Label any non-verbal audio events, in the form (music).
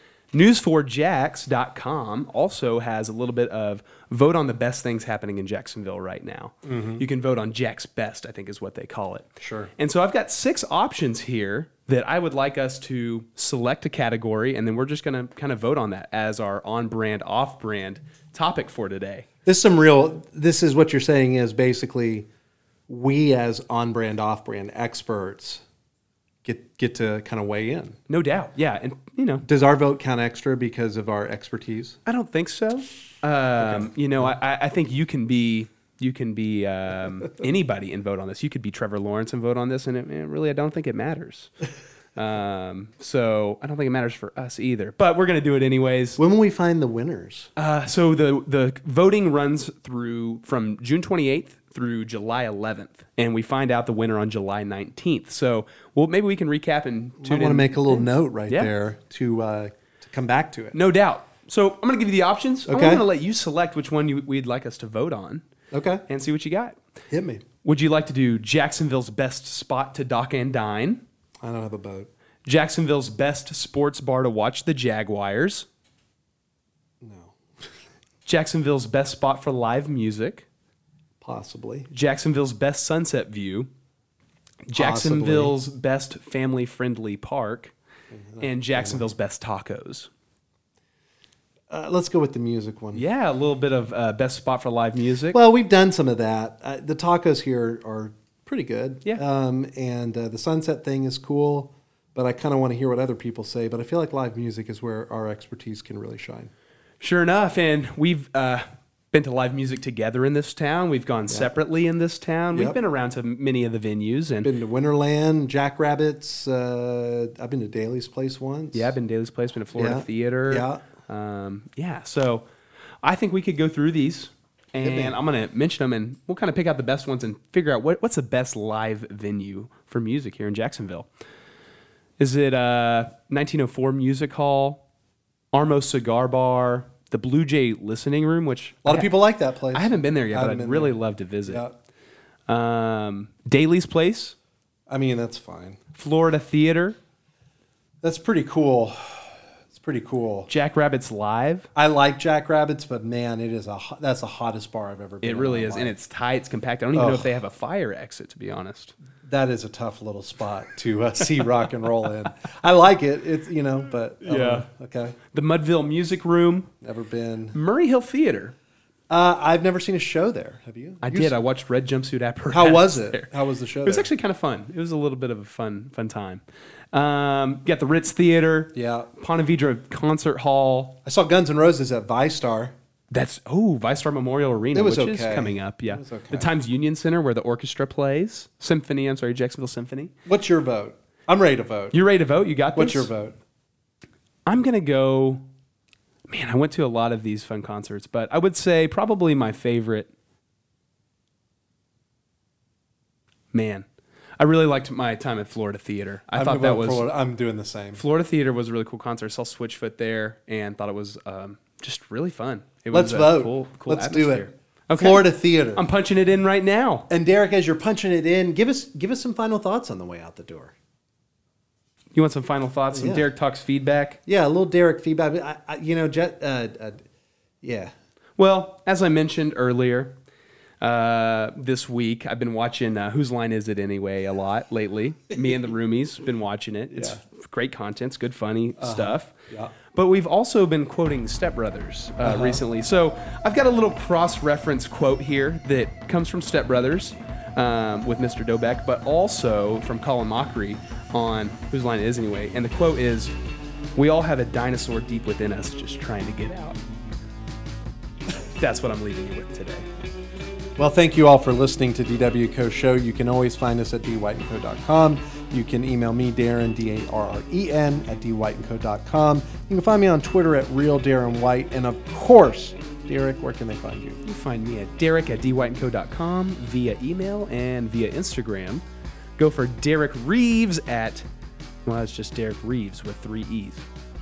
news4jax.com also has a little bit of vote on the best things happening in Jacksonville right now. You can vote on Jack's best, I think is what they call it. Sure. And so I've got six options here that I would like us to select a category, and then we're just going to kind of vote on that as our on brand, off brand topic for today. This is some real. This is what you're saying is basically, we as on-brand, off-brand experts get get to kind of weigh in. No doubt. Yeah. And, you know, Does our vote count extra because of our expertise? I don't think so. Um, You know, I- I, I think you can be you can be (laughs) um, anybody and vote on this. You could be Trevor Lawrence and vote on this, and it, it really I don't think it matters. Um, so I don't think it matters for us either, but we're gonna do it anyways. When will we find the winners? Uh, so the the voting runs through from June 28th through July 11th, and we find out the winner on July 19th. So well, maybe we can recap and I tune want to in. make a little note right Yeah. there to uh, to come back to it. no doubt. So I'm gonna give you the options. I'm Okay. gonna let you select which one you, we'd like us to vote on, Okay, and see what you got. hit me. Would you like to do Jacksonville's best spot to dock and dine? I don't have a boat. Jacksonville's best sports bar to watch the Jaguars? No, (laughs) Jacksonville's best spot for live music? possibly. Jacksonville's best sunset view, Jacksonville's best family friendly park, and Jacksonville's best tacos. Uh, let's go with the music one. Yeah, a little bit of uh, best spot for live music. Well, we've done some of that. Uh, the tacos here are pretty good. Yeah. Um, and uh, the sunset thing is cool, but I kind of want to hear what other people say. But I feel like live music is where our expertise can really shine. Sure enough, and we've uh, been to live music together in this town. We've gone separately in this town. We've Yep. been around to many of the venues, and Been to Winterland, Jackrabbits. Uh, I've been to Daly's Place once. yeah, I've been to Daly's Place, been to Florida Yeah. Theater. Yeah. Um, yeah. So I think we could go through these and I'm going to mention them and we'll kind of pick out the best ones and figure out what, what's the best live venue for music here in Jacksonville. Is it uh, 1904 Music Hall, Armo Cigar Bar, the Blue Jay Listening Room, which A lot of people like that place. I haven't been there I yet, haven't but I'd been really there. love to visit. Yeah. Um, Daly's Place, I mean, that's fine. Florida Theater, That's pretty cool. It's pretty cool. Jackrabbits Live. I like Jackrabbits, but man, it is a ho- that's the hottest bar I've ever been. It in really Oh my is, life. and it's tight, it's compact. I don't even know Ugh. if they have a fire exit, to be honest. that is a tough little spot to uh, (laughs) see rock and roll in. I like it. It's you know, but I don't Yeah. know. okay. the Mudville Music Room, Never been. Murray Hill Theater. Uh, I've never seen a show there. Have you? I You did. s- I watched Red Jumpsuit Apparatus. How was it? there. How was the show? It was there? actually kind of fun. It was a little bit of a fun, fun time. Um, got the Ritz Theater. Yeah. Ponte Vedra Concert Hall. I saw Guns N' Roses at ViStar. That's oh, Vistar Memorial Arena, It was which is okay. coming up. Yeah, It was okay. the Times Union Center where the orchestra plays symphony. I'm sorry, Jacksonville Symphony. What's your vote? I'm ready to vote. You ready to vote? You got this. What's your vote? I'm gonna go. Man, I went to a lot of these fun concerts, but I would say probably my favorite. Man, I really liked my time at Florida Theater. I I'm thought gonna that vote was for what- I'm doing the same. Florida Theater was a really cool concert. I saw Switchfoot there and thought it was um, just really fun. It Let's was a vote. Cool, cool Let's do atmosphere. it. Okay. Florida Theater. I'm punching it in right now. and Derek, as you're punching it in, give us give us some final thoughts on the way out the door. You want some final thoughts? Some Yeah. Derek talks feedback. Yeah, a little Derek feedback. I, I, you know, Jet. Uh, uh, yeah, Well, as I mentioned earlier, uh, this week I've been watching uh, Whose Line Is It Anyway a lot lately. Me and the roomies been watching it. It's great content, it's good funny stuff. But we've also been quoting Step Brothers uh, recently. So I've got a little cross reference quote here that comes from Step Brothers um, with Mr. Dobeck, but also from Colin Mockery on Whose Line It Is Anyway. And the quote is We all have a dinosaur deep within us just trying to get out. That's what I'm leaving you with today. Well, thank you all for listening to DW Co Show. You can always find us at dwightandco.com. You can email me, Darren, D A R R E N, at dwightandco.com. You can find me on Twitter at Real Darren White. And of course, Derek, where can they find you? You find me at Derek at dwhiteandco.com via email and via Instagram. Go for Derek Reeves at, well, it's just Derek Reeves with three E's.